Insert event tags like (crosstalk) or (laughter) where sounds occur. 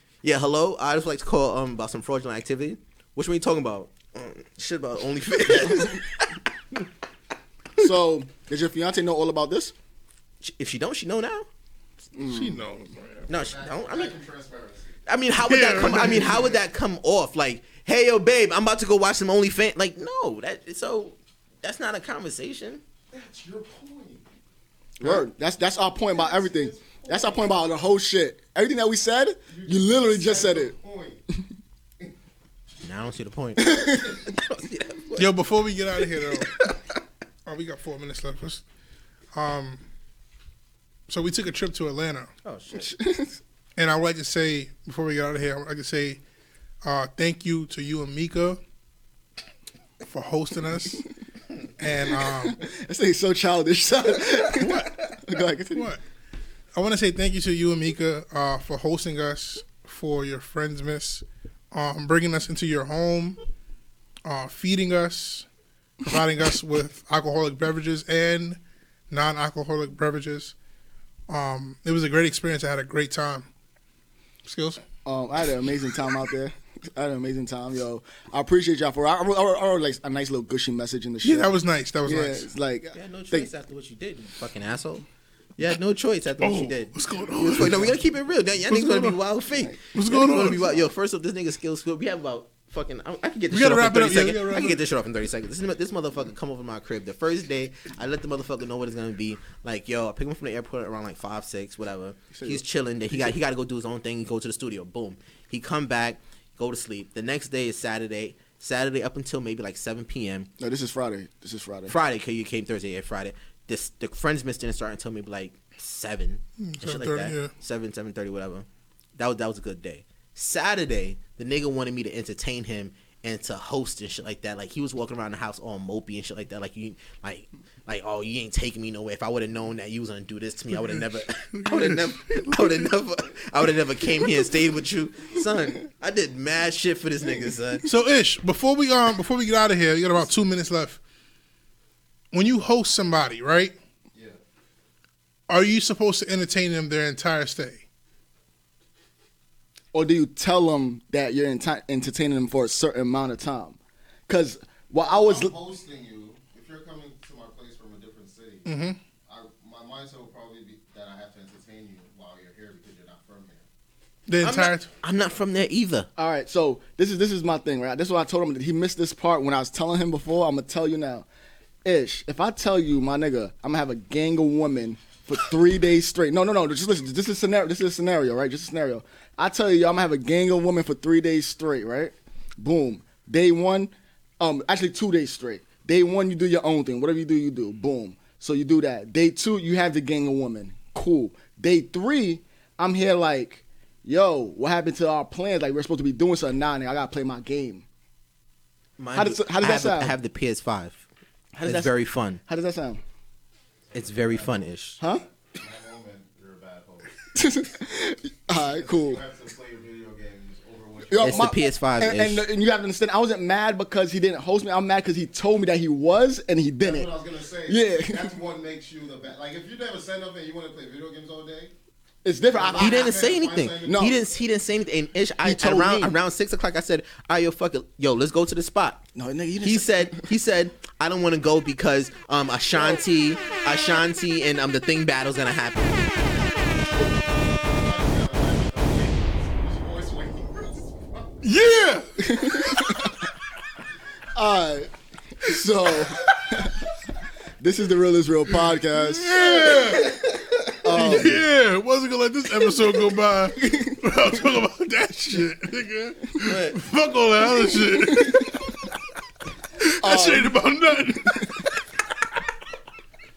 Yeah, hello. I just like to call um about some fraudulent activity. Which one you talking about? Um, shit about OnlyFans. (laughs) So, does your fiance know all about this? She- if she don't, she know now. Mm. She knows, man. No, she don't. I mean, Back in transparency. I mean, how would that come? I mean, how would that come off? Like, hey, yo, babe, I'm about to go watch some OnlyFans. Like, no, that so that's not a conversation. That's your point. Word. That's that's our point about everything. That's our point about the whole shit. Everything that we said, you literally just said the (laughs) it. Point. Now I don't see the point. (laughs) I don't see that point. Yo, before we get out of here (laughs) though, oh, we got four minutes left. Let's- um, so we took a trip to Atlanta, Oh shit. and I would like to say before we get out of here, I would like to say uh, thank you to you and Mika for hosting us, and um, This thing's so childish. (laughs) son. (laughs) Go ahead, continue. What? I want to say thank you to you, Amika, uh, for hosting us for your friends, miss, um, bringing us into your home, uh, feeding us, providing us with alcoholic beverages and non-alcoholic beverages. Um, it was a great experience. I had a great time. Skills. Um, I had an amazing time out there. I had an amazing time, yo. I appreciate y'all for. I, wrote- I, wrote- I wrote like a nice little gushy message in the shit. Yeah, that was nice. That was Yeah, nice. it's like You had no thank- choice after what you did, you fucking asshole. You had no choice after what you did. Oh, what's going You was on? like, no, we gotta keep it real. That y'all niggas gonna going be wild fake. What's Y'all niggas going gonna on? Be wild. Yo, first up, this nigga skills school. We have about fucking. I, I can get We this shit gotta off in wrap it thirty up. Yeah, we seconds. gotta wrap I it can up. get this shit off in thirty seconds. This, this motherfucker come over to my crib the first day. I let the motherfucker know what it's gonna be. Like, yo, I pick him up from the airport around like five, six, whatever. He's chilling. Then he got he got to go do his own thing. He go to the studio. Boom. He come back, go to sleep. The next day is Saturday. Saturday up until maybe like seven p.m. No, this is Friday. This is Friday. Friday, cause you came Thursday and Friday. This the friends missed didn't start until maybe like seven, and shit like 7:30, that. yeah. Seven, seven thirty, whatever. That was that was a good day. Saturday, the nigga wanted me to entertain him and to host and shit like that. Like he was walking around the house all mopey and shit like that. Like you, like, like oh you ain't taking me nowhere. If I would have known that you was gonna do this to me, I would have never, (laughs) I would have never, I would have never, I would have never came here and stayed with you, son. I did mad shit for this nigga, son. So Ish, before we um before we get out of here, you got about two minutes left. When you host somebody, right? Yeah. Are you supposed to entertain them their entire stay? or do you tell them that you're enti- entertaining them for a certain amount of time? Because while I was, I'm hosting you. If you're coming to my place from a different city, Mm-hmm. I, my mindset will probably be that I have to entertain you while you're here because you're not from here. The I'm entire. not, I'm not from there either. all right, so this is this is my thing, right? This is what I told him. He missed this part when I was telling him before. I'm gonna tell you now, Ish. If I tell you, my nigga, I'm gonna have a gang of women for three days straight. No, no, no. Just listen. This is scenario. This is a scenario, right? Just a scenario. I tell you, I'm gonna have a gang of women for three days straight, right? Boom. Day one, um, actually two days straight. Day one, you do your own thing. Whatever you do, you do. Boom. So you do that. Day two, you have the gang of women. Cool. Day three, I'm here like, yo, what happened to our plans? Like we're supposed to be doing something now, and I gotta play my game. Mind How does- you, how does I that have a- sound? I have the PS5. How does it's that- very fun. How does that sound? It's very fun-ish. (laughs) Huh? In that moment, you're a bad host. All right, cool. You have to play video games over what Yo, It's the PS5 and, and, ish. and you have to understand. I wasn't mad because he didn't host me. I'm mad because he told me that he was, and he That's didn't. what I was gonna say. Yeah. (laughs) that's what makes you the best. Like if you never said nothing, you want to play video games all day. It's different. I, He I, didn't say Am I anything. saying- No. He didn't. He didn't say anything. And ish, I told around me. around six o'clock, I said, "All right, yo, fuck it, yo, let's go to the spot." No, nigga, you didn't He say- said, "He said I don't want to go because um Ashanti, Ashanti, and um the thing battle's gonna happen." Voice waiting. Yeah. All right. So (laughs) this is the Real is Real podcast. yeah, wasn't gonna let this episode go by without talking about that shit, nigga. Fuck all that other shit. that shit ain't about nothing.